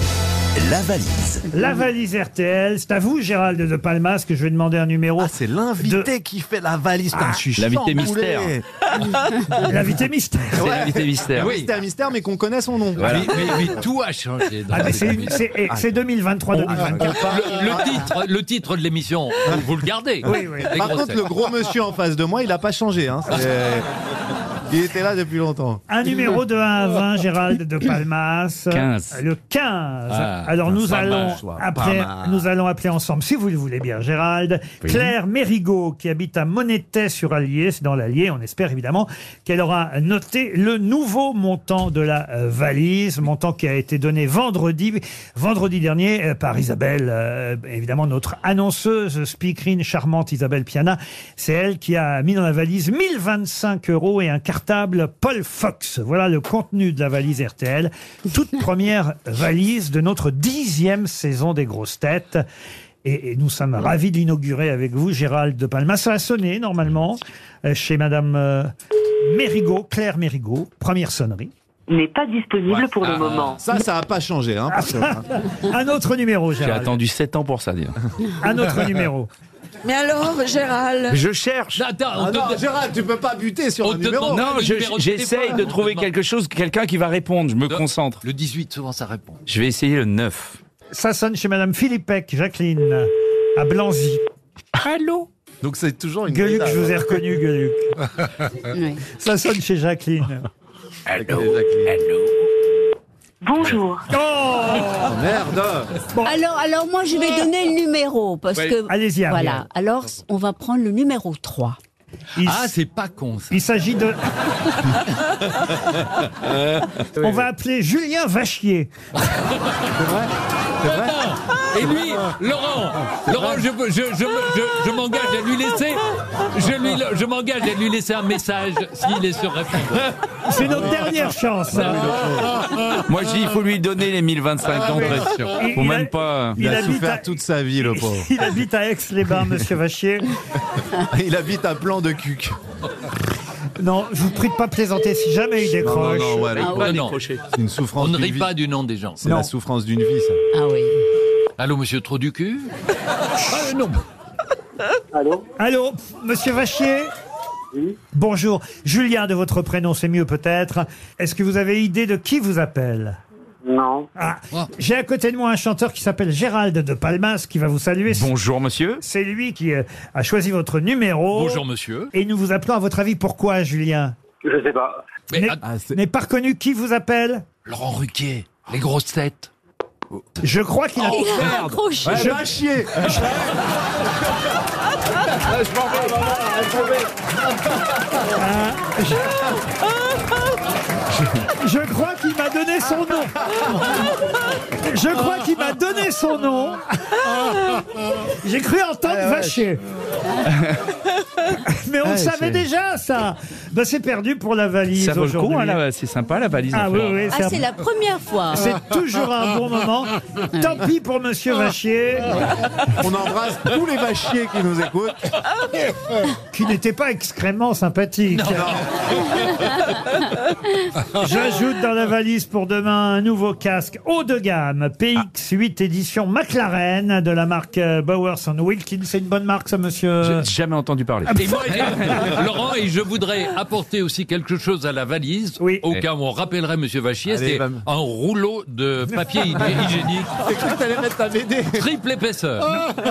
la valise. La valise RTL, c'est à vous Gérald de Palmas que je vais demander un numéro. Ah, c'est l'invité qui fait la valise. Ah, Putain, je suis L'invité chamboulé. mystère. Eh L'invité mystère. C'est Ouais. l'invité mystère. Oui, c'était un mystère, mais qu'on connaît son nom. Voilà. Mais, mais- mais tout a changé. dans Ah, mais la c'est vie. une- c'est- eh, c'est 2023-2024. le, le titre, le titre de l'émission, vous, vous le gardez. Oui, oui. Les Par grosses contre, têtes. le gros monsieur en face de moi, il a pas changé. hein. C'est- Il était là depuis longtemps. Un numéro de 1 à 20, Gérald de Palmas. 15. Le 15. Ah, Alors nous pas allons, mal, toi, pas après, mal. nous allons appeler ensemble, si vous le voulez bien, Gérald, Claire Mérigot, qui habite à Monetet sur Allier, c'est dans l'Allier, on espère évidemment qu'elle aura noté le nouveau montant de la euh, valise, montant qui a été donné vendredi, vendredi dernier euh, par Isabelle, euh, évidemment notre annonceuse speakerine charmante Isabelle Piana. C'est elle qui a mis dans la valise 1025 euros et un cartable Paul Fox. Voilà le contenu de la valise RTL. Toute première valise de notre dixième saison des grosses têtes. Et, et nous sommes ravis de l'inaugurer avec vous, Gérald de Palma. Ça a sonné normalement euh, chez Madame euh, Mérigot, Claire Mérigot. Première sonnerie. n'est pas disponible pour Ah. le moment. Ça, ça a pas changé. hein, parce que- Un autre numéro, J'ai Gérald. attendu 7 ans pour ça, dis donc. Ah, Un autre numéro. Mais alors, Gérald Je cherche. Non, attends, on Ah te- non, Gérald, tu peux pas buter sur un On te numéro. demande- Non, Le je- numéro de j'essaye téléphone, de trouver non. quelque chose, quelqu'un qui va répondre. Je me De- concentre. le 18, souvent, ça répond. Je vais essayer le 9. Ça sonne chez Madame Philippec, Jacqueline, à Blanzy. Allô Donc c'est toujours une. Gueuluc, brigade. je vous ai reconnu, Gueuluc. Euh, Ça sonne chez Jacqueline. Allô Bonjour. Oh Oh, Merde. Alors, alors moi, je vais donner le numéro, parce que... Allez-y, Ariel. Voilà, alors on va prendre le numéro 3. Il, Ah, c'est pas con, ça. il s'agit de... On va appeler Julien Vachier. Et lui, Laurent, Laurent, je, veux- je, je, je, je m'engage à lui laisser, je, lui, je m'engage à lui laisser un message s'il est sur répondeur. C'est notre dernière chance. Bah hein. Moi, je dis, il faut lui donner les 1025 Ah, ans de Il- reste. Faut il même a- pas. Il, Il a habite souffert à- toute sa vie, le pauvre. Il habite à Aix-les-Bains, monsieur Vachier. Il habite un plan de cuc. Non, je vous prie de pas plaisanter si jamais il Non, décroche. non, ouais, le Ah pauvre, ouais. Oh, Non, non. C'est une souffrance. On ne d'une rit vie. pas du nom des gens. C'est la souffrance d'une vie, ça. Ah oui. Allô, monsieur Trou du cul Ah, non. Allô, monsieur Vachier Bonjour. Julien, de votre prénom, c'est mieux peut-être. Est-ce que vous avez idée de qui vous appelle Non. Ah, Oh. J'ai à côté de moi un chanteur qui s'appelle Gérald de Palmas qui va vous saluer. Bonjour, monsieur. C'est lui qui euh, a choisi votre numéro. Bonjour, monsieur. Et nous vous appelons à votre avis pourquoi, Julien Je sais pas. Mais, Mais- att- Ah, c'est- N'est pas reconnu qui vous appelle Laurent Ruquier, les grosses têtes. Je crois qu'il a. Il a accroché. Je vais chier. Je crois qu'il m'a donné son nom. Je crois qu'il m'a donné son nom. J'ai cru entendre Ah, vacher. Mais on le savait déjà ça. Ben, c'est perdu pour la valise Ça vaut le coup, hein, aujourd'hui. là. C'est sympa, la valise. en Ah fait. oui, oui, Ah, c'est un- c'est la première fois. C'est toujours un bon moment. Tant pis pour Ah. Monsieur Vachier, On embrasse tous les vachiers qui nous écoutent. qui n'était pas extrêmement sympathique. J'ajoute dans la valise pour demain un nouveau casque haut de gamme, PX8 édition McLaren de la marque euh, Bowers Wilkins. C'est une bonne marque, ça, monsieur J'ai jamais entendu parler. Et moi, et- Laurent, et je voudrais apporter aussi quelque chose à la valise, Oui. au cas où on rappellerait Monsieur Vachier, Allez, c'est va- un rouleau de papier hygi- hygiénique, triple épaisseur.